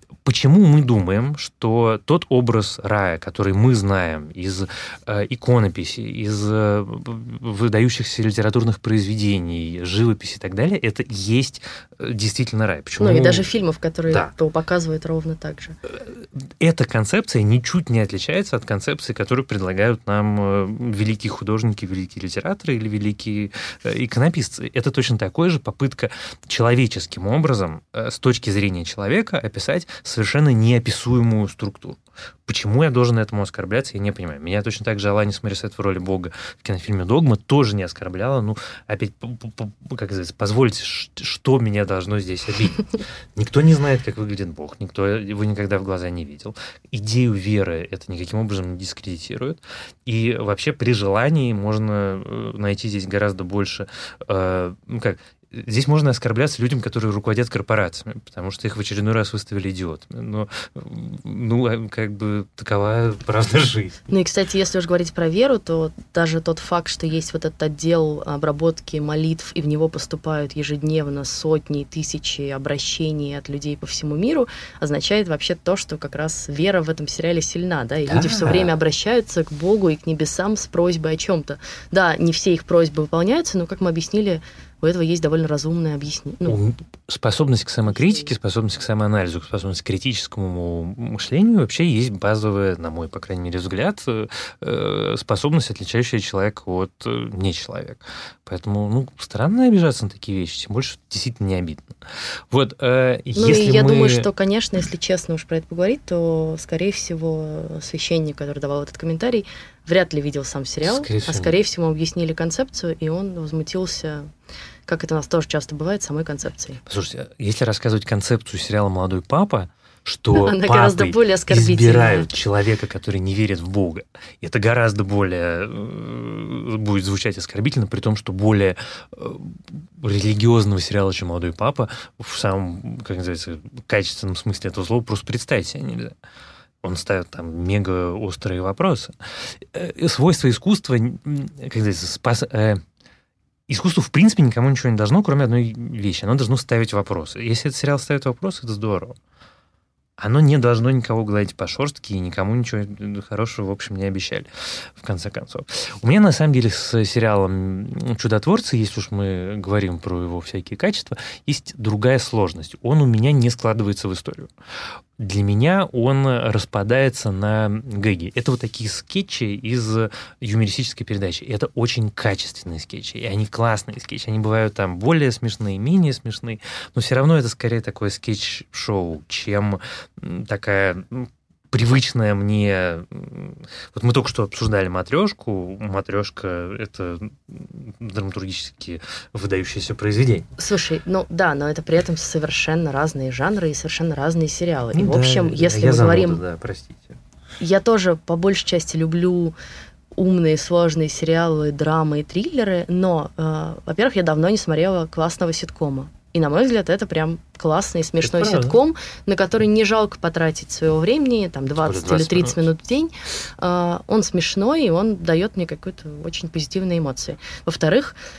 почему мы думаем, что тот образ рая, который мы знаем из э, иконописи, из э, выдающихся литературных произведений, живописи и так далее, это есть э, действительно рай. Почему? Ну и даже фильмов, которые да. показывают ровно так же. Э, эта концепция ничуть не отличается от концепции, которую предлагают нам э, великие художники, великие литераторы или великие иконописцы. Это точно такое же попытка человеческим образом, с точки зрения человека, описать совершенно неописуемую структуру. Почему я должен этому оскорбляться, я не понимаю. Меня точно так же Аланис Морисет в роли Бога в кинофильме «Догма» тоже не оскорбляла. Ну, опять, как сказать, позвольте, что меня должно здесь обидеть? Никто не знает, как выглядит Бог, никто его никогда в глаза не видел. Идею веры это никаким образом не дискредитирует. И вообще при желании можно э, найти здесь гораздо больше, э, ну как, здесь можно оскорбляться людям, которые руководят корпорациями, потому что их в очередной раз выставили идиотами. Но, ну, а, как бы такова правда жизнь. Ну и, кстати, если уж говорить про веру, то даже тот факт, что есть вот этот отдел обработки молитв, и в него поступают ежедневно сотни, тысячи обращений от людей по всему миру, означает вообще то, что как раз вера в этом сериале сильна, да, и люди все время обращаются к Богу и к небесам с просьбой о чем-то. Да, не все их просьбы выполняются, но, как мы объяснили, у этого есть довольно разумное объяснение. Ну, способность к самокритике, способность к самоанализу, способность к критическому мышлению вообще есть базовая, на мой, по крайней мере, взгляд, э, способность, отличающая человека от э, нечеловека. Поэтому, ну, странно обижаться на такие вещи, тем больше действительно не обидно. Вот, э, ну, если и я мы... думаю, что, конечно, если честно уж про это поговорить, то, скорее всего, священник, который давал этот комментарий, вряд ли видел сам сериал, скорее а, скорее всего, объяснили концепцию, и он возмутился как это у нас тоже часто бывает, самой концепцией. Слушайте, если рассказывать концепцию сериала «Молодой папа», что Она гораздо более избирают человека, который не верит в Бога. Это гораздо более э, будет звучать оскорбительно, при том, что более э, религиозного сериала, чем «Молодой папа», в самом, как называется, качественном смысле этого слова просто представить себе нельзя. Он ставит там мега острые вопросы. Э, свойства искусства, как называется, спас, искусство в принципе никому ничего не должно, кроме одной вещи. Оно должно ставить вопросы. Если этот сериал ставит вопросы, это здорово. Оно не должно никого гладить по шорстке и никому ничего хорошего, в общем, не обещали, в конце концов. У меня, на самом деле, с сериалом «Чудотворцы», если уж мы говорим про его всякие качества, есть другая сложность. Он у меня не складывается в историю для меня он распадается на гэги. Это вот такие скетчи из юмористической передачи. И это очень качественные скетчи. И они классные скетчи. Они бывают там более смешные, менее смешные. Но все равно это скорее такое скетч-шоу, чем такая привычная мне... Вот мы только что обсуждали матрешку. Матрешка — это драматургически выдающееся произведение. Слушай, ну да, но это при этом совершенно разные жанры и совершенно разные сериалы. Ну, и, в общем, да, если я мы говорим... Да, простите. Я тоже по большей части люблю умные, сложные сериалы, драмы и триллеры, но, э, во-первых, я давно не смотрела классного ситкома. И, на мой взгляд, это прям классный, смешной это ситком, на который не жалко потратить своего времени, там, 20, 20 или 30 минут. минут в день. А, он смешной, и он дает мне какие-то очень позитивные эмоции. Во-вторых,